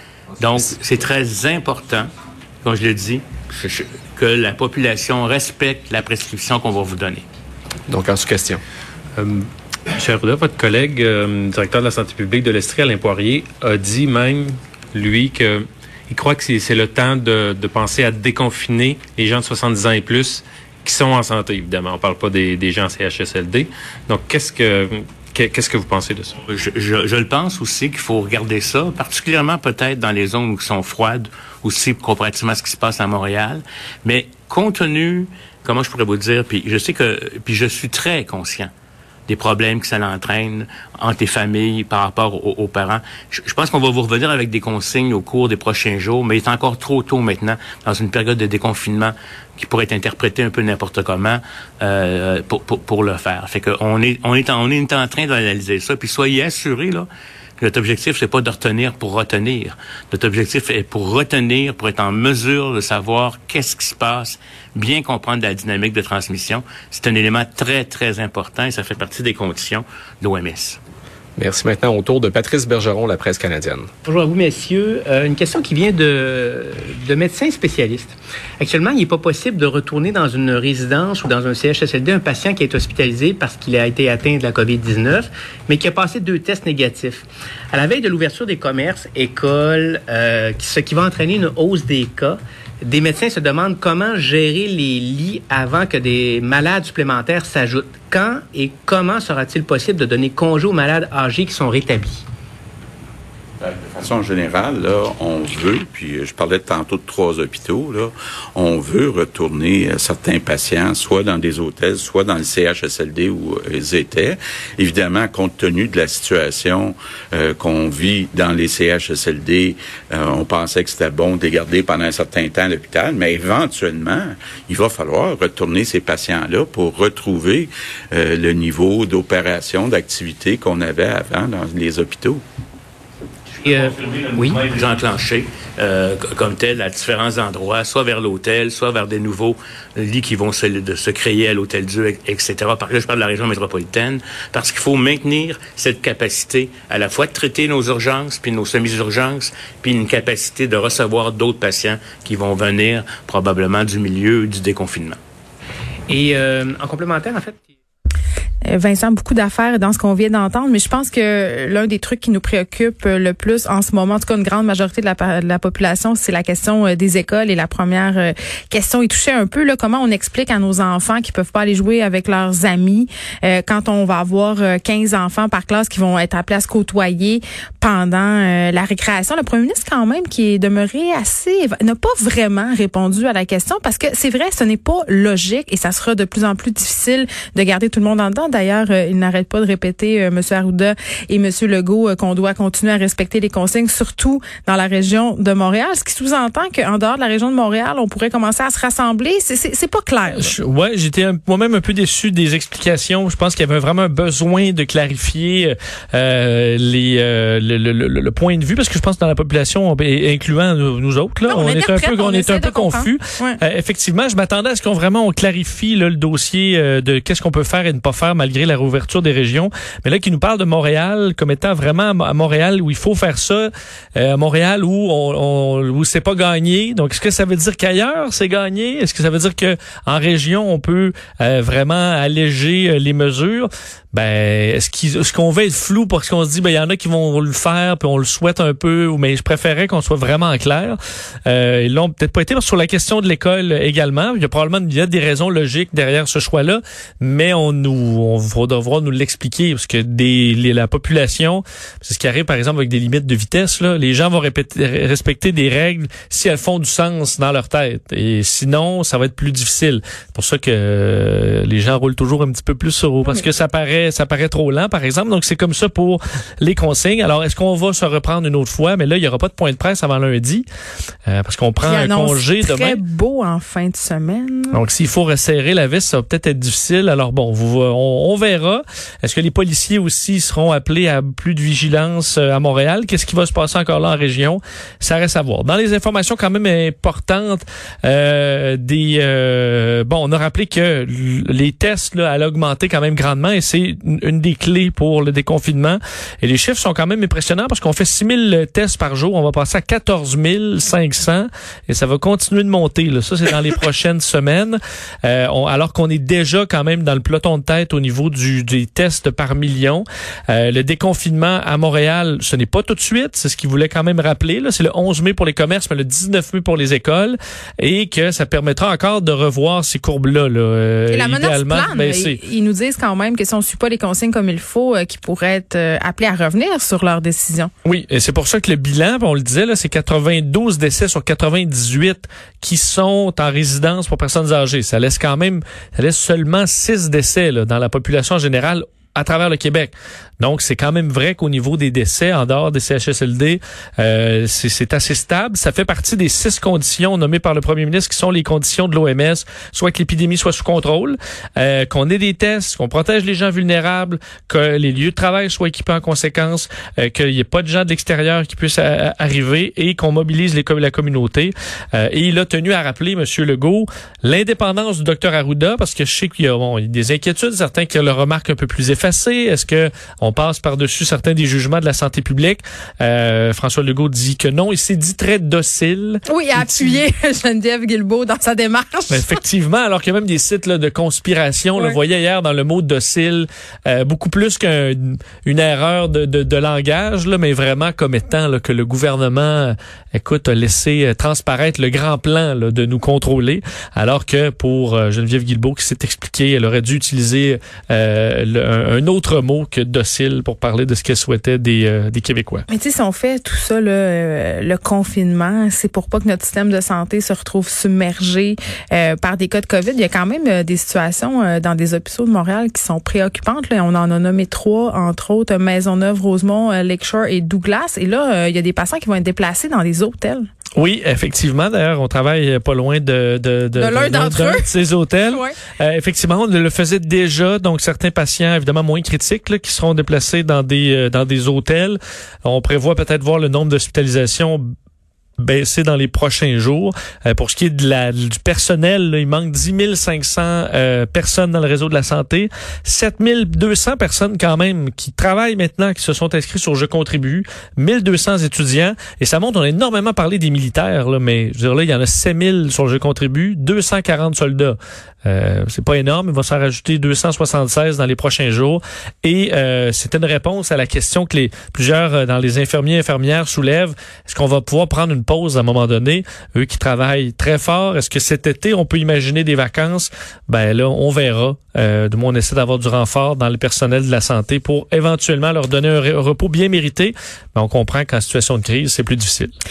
Donc, c'est très important, comme je le dis, que la population respecte la prescription qu'on va vous donner. Donc, en sous-question. Euh, cher votre collègue, euh, directeur de la santé publique de l'Estrie, Alain Poirier, a dit même, lui, que il croit que c'est le temps de, penser à déconfiner les gens de 70 ans et plus qui sont en santé, évidemment. On parle pas des, gens en CHSLD. Donc, qu'est-ce que Qu'est-ce que vous pensez de ça? Je, je, le pense aussi qu'il faut regarder ça, particulièrement peut-être dans les zones qui sont froides, aussi comparativement à ce qui se passe à Montréal. Mais compte tenu comment je pourrais vous dire, puis je sais que, puis je suis très conscient des problèmes que ça entraîne entre les familles par rapport aux, parents. Je, pense qu'on va vous revenir avec des consignes au cours des prochains jours, mais il est encore trop tôt maintenant, dans une période de déconfinement qui pourrait être interprétée un peu n'importe comment euh, pour, pour, pour, le faire. Fait qu'on est, on est, en, on est en train d'analyser ça, puis soyez assurés, là, notre objectif, c'est pas de retenir pour retenir. Notre objectif est pour retenir, pour être en mesure de savoir qu'est-ce qui se passe, bien comprendre la dynamique de transmission. C'est un élément très, très important et ça fait partie des conditions de l'OMS. Merci. Maintenant, au tour de Patrice Bergeron, la presse canadienne. Bonjour à vous, messieurs. Euh, une question qui vient de, de médecins spécialistes. Actuellement, il n'est pas possible de retourner dans une résidence ou dans un CHSLD un patient qui est hospitalisé parce qu'il a été atteint de la COVID-19, mais qui a passé deux tests négatifs. À la veille de l'ouverture des commerces, écoles, euh, ce qui va entraîner une hausse des cas, des médecins se demandent comment gérer les lits avant que des malades supplémentaires s'ajoutent. Quand et comment sera-t-il possible de donner congé aux malades âgés qui sont rétablis? Façon générale, là, on veut, puis je parlais tantôt de trois hôpitaux, on veut retourner euh, certains patients soit dans des hôtels, soit dans le CHSLD où euh, ils étaient. Évidemment, compte tenu de la situation euh, qu'on vit dans les CHSLD, on pensait que c'était bon de garder pendant un certain temps l'hôpital, mais éventuellement, il va falloir retourner ces patients-là pour retrouver le niveau d'opération, d'activité qu'on avait avant dans les hôpitaux. Euh, oui? enclenché euh, comme tel à différents endroits, soit vers l'hôtel, soit vers des nouveaux lits qui vont se, de se créer à l'hôtel Dieu, etc. Par là, je parle de la région métropolitaine, parce qu'il faut maintenir cette capacité à la fois de traiter nos urgences, puis nos semi-urgences, puis une capacité de recevoir d'autres patients qui vont venir probablement du milieu du déconfinement. Et euh, en complémentaire, en fait, Vincent, beaucoup d'affaires dans ce qu'on vient d'entendre, mais je pense que l'un des trucs qui nous préoccupe le plus en ce moment, en tout cas une grande majorité de la, de la population, c'est la question euh, des écoles. Et la première euh, question est touchée un peu là, comment on explique à nos enfants qui peuvent pas aller jouer avec leurs amis quand on va avoir 15 enfants par classe qui vont être appelés à se côtoyer pendant la récréation? Le premier ministre, quand même, qui est demeuré assez, n'a pas vraiment répondu à la question parce que c'est vrai, ce n'est pas logique et ça sera de plus en plus difficile de garder tout le monde en dedans D'ailleurs, euh, il n'arrête pas de répéter, euh, M. Arruda et M. Legault, euh, qu'on doit continuer à respecter les consignes, surtout dans la région de Montréal. Ce qui sous-entend qu'en dehors de la région de Montréal, on pourrait commencer à se rassembler. C'est pas clair. ouais, j'étais moi-même un peu déçu des explications. Je pense qu'il y avait vraiment besoin de clarifier les le, point de vue parce que je pense que dans la population, incluant nous, autres, là, on, est un peu, on, est un peu confus. effectivement, je m'attendais à ce qu'on vraiment on clarifie le dossier de qu'est-ce qu'on peut faire et ne pas faire malgré la réouverture des régions. Mais là, qui nous parle de Montréal comme étant vraiment à Montréal où il faut faire ça, euh, à Montréal où on, on où c'est pas gagné. Donc, est-ce que ça veut dire qu'ailleurs c'est gagné? Est-ce que ça veut dire que en région on peut euh, vraiment alléger euh, les mesures? Ben est-ce qu'on est qu'on va être flou parce qu'on se dit ben il y en a qui vont le faire puis on le souhaite un peu mais je préférais qu'on soit vraiment clair. Euh, ils l'ont peut-être pas été sur la question de l'école également il y a probablement il y a des raisons logiques derrière ce choix là mais on nous on va devoir nous l'expliquer parce que des la population c'est ce qui arrive par exemple avec des limites de vitesse là. Les gens vont répéter, respecter des règles si elles font du sens dans leur tête. Et sinon ça va être plus difficile. C'est pour ça que euh, les gens roulent toujours un petit peu plus sur parce que ça paraît ça paraît trop lent, par exemple. Donc, c'est comme ça pour les consignes. Alors, est-ce qu'on va se reprendre une autre fois? Mais là, il n'y aura pas de point de presse avant lundi, euh, parce qu'on prend un congé demain. très beau en fin de semaine. Donc, s'il faut resserrer la vis, ça va peut-être être difficile. Alors, bon, vous, on, verra. Est-ce que les policiers aussi seront appelés à plus de vigilance euh, à Montréal? Qu'est-ce qui va se passer encore là en région? Ça reste à voir. Dans les informations quand même importantes, euh, des euh, bon, on a rappelé que les tests là, allaient augmenter quand même grandement et c'est une des clés pour le déconfinement. Et les chiffres sont quand même impressionnants parce qu'on fait 6000 tests par jour. On va passer à 14 500 et ça va continuer de monter. Là. Ça, c'est dans les prochaines semaines. Euh, alors qu'on est déjà quand même dans le peloton de tête au niveau du, des tests par million. Euh, le déconfinement à Montréal, ce n'est pas tout de suite, c'est ce qu'il voulait quand même rappeler. C'est le 11 mai pour les commerces, mais le 19 mai pour les écoles, et que ça permettra encore de revoir ces courbes-là. Là, euh, et la menace plane, ils, ils, nous disent quand même que si on pas les consignes comme il faut, euh, qu'ils pourraient être euh, appelés à revenir sur leur décision. Oui, et c'est pour ça que le bilan, on le disait, là, c'est 92 décès sur 98 qui sont en résidence pour personnes âgées. Ça laisse quand même, ça laisse seulement 6 décès là, dans la population générale à travers le Québec. Donc, c'est quand même vrai qu'au niveau des décès, en dehors des CHSLD, euh, c'est assez stable. Ça fait partie des six conditions nommées par le premier ministre qui sont les conditions de l'OMS, soit que l'épidémie soit sous contrôle, euh, qu'on ait des tests, qu'on protège les gens vulnérables, que les lieux de travail soient équipés en conséquence, euh, qu'il n'y ait pas de gens de l'extérieur qui puissent arriver et qu'on mobilise la communauté. Euh, et il a tenu à rappeler, M. Legault, l'indépendance du docteur Arruda, parce que je sais qu'il y, a des inquiétudes, certains qui le remarquent un peu plus effacé. Est-ce que passe par-dessus certains des jugements de la santé publique. Euh, François Legault dit que non. Il s'est dit très docile. Oui, il a appuyé Geneviève Guilbeault dans sa démarche. effectivement, alors qu'il y a même des sites là, de conspiration. le voyait hier dans le mot docile, euh, beaucoup plus qu'une erreur de, de, de, langage, là, mais vraiment comme étant là, que le gouvernement, écoute, a laissé euh, transparaître le grand plan là, de nous contrôler, alors que pour euh, Geneviève Guilbeault qui s'est expliquée, elle aurait dû utiliser euh, le, un, autre mot que docile pour parler de ce qu'elle souhaitait des, euh, des Québécois. Mais tu sais, si on fait tout ça, euh, le confinement, c'est pour pas que notre système de santé se retrouve submergé euh, par des cas de COVID. Il y a quand même des situations dans des hôpitaux de Montréal qui sont préoccupantes. On en a nommé trois, entre autres Maisonneuve, Rosemont, Lakeshore et Douglas. Et là, il y a des patients qui vont être déplacés dans des hôtels. Oui, effectivement. D'ailleurs, on travaille pas loin de, de, de, l'un d'entre eux. ces hôtels. effectivement, on le faisait déjà. Donc, certains patients, évidemment, moins critiques, là, qui seront déplacés dans des, euh, dans des hôtels. On prévoit peut-être voir le nombre d'hospitalisations baisser dans les prochains jours. Euh, pour ce qui est de la, du personnel, il manque 10 500 euh, personnes dans le réseau de la santé, 7 200 personnes quand même qui travaillent maintenant, qui se sont inscrits sur Je contribue, 1200 étudiants, et ça montre, on a énormément parlé des militaires, là, mais je veux dire, là, il y en a 000 sur Je contribue, 240 soldats. Euh, c'est pas énorme, il va s'en rajouter 276 dans les prochains jours. Et euh, c'était une réponse à la question que les plusieurs euh, dans les infirmiers et infirmières soulèvent. Est-ce qu'on va pouvoir prendre une pause à un moment donné? Eux qui travaillent très fort, est-ce que cet été, on peut imaginer des vacances? Ben là, on verra. Euh, de moins, on essaie d'avoir du renfort dans le personnel de la santé pour éventuellement leur donner un, repos bien mérité. Mais on comprend qu'en situation de crise, c'est plus difficile.